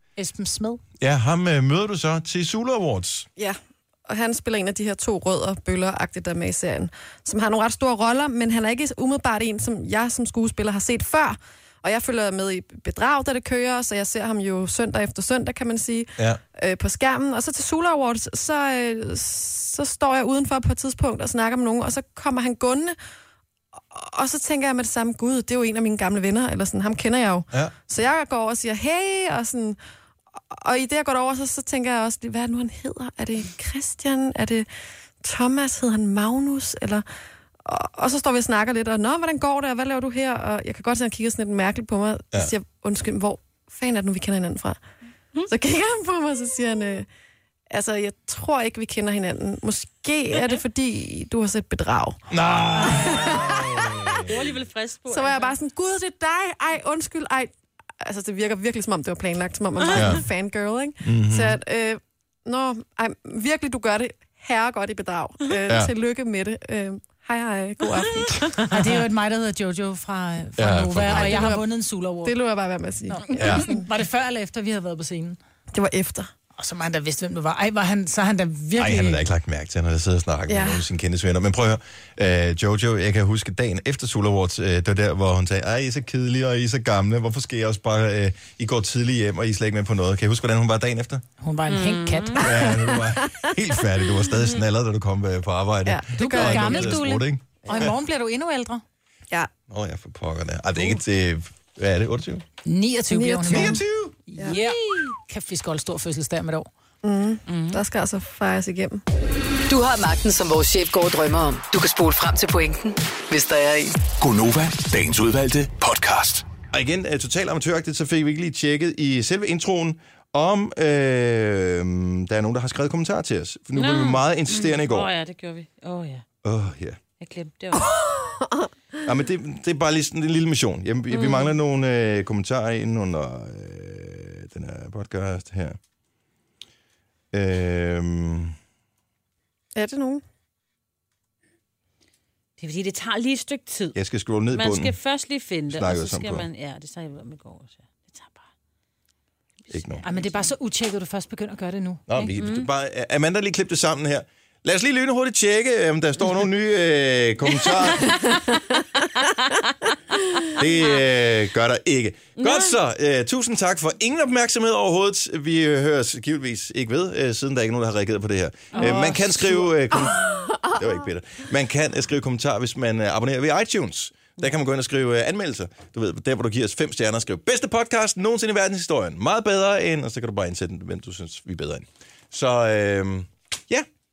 Esben Smed. ja, ham øh, møder du så til Zulu Awards. Ja, og han spiller en af de her to rødder, bøller der er med i serien, som har nogle ret store roller, men han er ikke umiddelbart en, som jeg som skuespiller har set før. Og jeg følger med i bedrag, da det kører, så jeg ser ham jo søndag efter søndag, kan man sige, Ja. øh, på skærmen. Og så til Sula Awards, så, øh, så står jeg udenfor på et tidspunkt og snakker med nogen, og så kommer han gående, og så tænker jeg med det samme, gud, det er jo en af mine gamle venner, eller sådan, ham kender jeg jo. Ja. Så jeg går over og siger, hey, og sådan, og i det, jeg går derover, så, så tænker jeg også, lige, hvad er det nu, han hedder? Er det Christian? Er det Thomas? Hedder han Magnus? Eller, og, og så står vi og snakker lidt, og nå, hvordan går det, og hvad laver du her? Og jeg kan godt se, at han kigger sådan lidt mærkeligt på mig, ja. Ja. og siger, undskyld, hvor fanden er det nu, vi kender hinanden fra? Mm. Så kigger han på mig, og så siger han, øh, altså, jeg tror ikke, vi kender hinanden. Måske er det, fordi du har set bedrag. Ah. Nej! Du var alligevel frisk på. Så var jeg bare sådan, gud, det er dig, ej, undskyld, ej. Altså, det virker virkelig, som om det var planlagt, som om man var Ja. ja. en fangirl, ikke? Mhm. Mm-hmm. Så at, øh, nå, ej, virkelig, du gør det herre godt i bedrag. Øh, Mhm. Ja. ja. Tillykke med det. Øh, hej, hej, god aften. Og det er jo et mig, der hedder Jojo fra, øh, fra Ja, fra ja, Nova, Nova. og jeg har var- vundet en Sula Award. Det lå jeg bare være med at sige. Ja. Var det før eller efter, vi havde været på scenen? Det var efter. Og så var han da vidste, hvem du var. Ej, var han, så er han da virkelig... Ej, han har da ikke lagt mærke til, når jeg sidder og snakker ja. Ja. med nogle af sine kendte venner. Men prøv at høre, øh, Jojo, jeg kan huske dagen efter Soul Awards, øh, det var der, hvor hun sagde, ej, I er så kedelige, og I er så gamle, hvorfor sker jeg også bare, øh, I går tidligt hjem, og I er slet ikke med på noget. Kan I huske, hvordan hun var dagen efter? Hun var en mm. hængt kat. Ja, du var helt færdig, du var stadig snallet, da du kom øh, på arbejde. Ja, det Og gør jeg. en Gammel, lille Dule. smut, ikke? Og i morgen bliver du endnu ældre. Ja, Åh, oh, jeg for pokker det. Ej, det er ikke til, hvad er det, 28? 29 bliver hun i morgen. 29! Ja. Yeah. Kæft, vi skal holde stor fødselsdag med et år. Mhm. der skal altså fejres igennem. Du har magten, som vores chef går og drømmer om. Du kan spole frem til pointen, hvis der er en. Gonova, dagens udvalgte podcast. Og igen, øh, totalt amatøragtigt, så fik vi ikke lige tjekket i selve introen, om øh, der er nogen, der har skrevet kommentarer til os. For nu var vi meget insisterende i Åh går. oh, ja, det gjorde vi. Åh oh, ja, Åh, oh, ja. jeg glemte det også. Ja, men det, det er bare lige sådan en lille mission. Jeg, Mm. jeg, vi mangler nogle øh, kommentarer ind under øh, den her podcast her. Øh, Er det nogen? Det er fordi, det tager lige et stykke tid. jeg skal scrolle ned på Man skal den. først lige finde det, og Snakkede så vi sammen skal på. man... Ja, det snakker vi om i går også. Ja. Det tager bare... Ikke nogen. Ej, men det er bare så utjekket, at du først begynder at gøre det nu. Nå, vi, mm. bare, Amanda lige klippe det sammen her. Lad os lige lynhurtigt tjekke, om der står nogle nye øh, kommentarer. det øh, gør der ikke. Godt så. Øh, tusind tak for ingen opmærksomhed overhovedet. Vi øh, høres givetvis ikke ved, øh, siden der ikke er nogen, der har reageret på det her. øh, man kan skrive... Øh, kom- det var ikke Peter. Man kan øh, skrive kommentarer, hvis man øh, abonnerer ved iTunes. Der kan man gå ind og skrive øh, anmeldelser. Du ved, der hvor du giver os fem stjerner og skriver, bedste podcast nogensinde i verdenshistorien. Meget bedre end... Og så kan du bare indsætte, hvem du synes, vi er bedre end. Så øh, ja,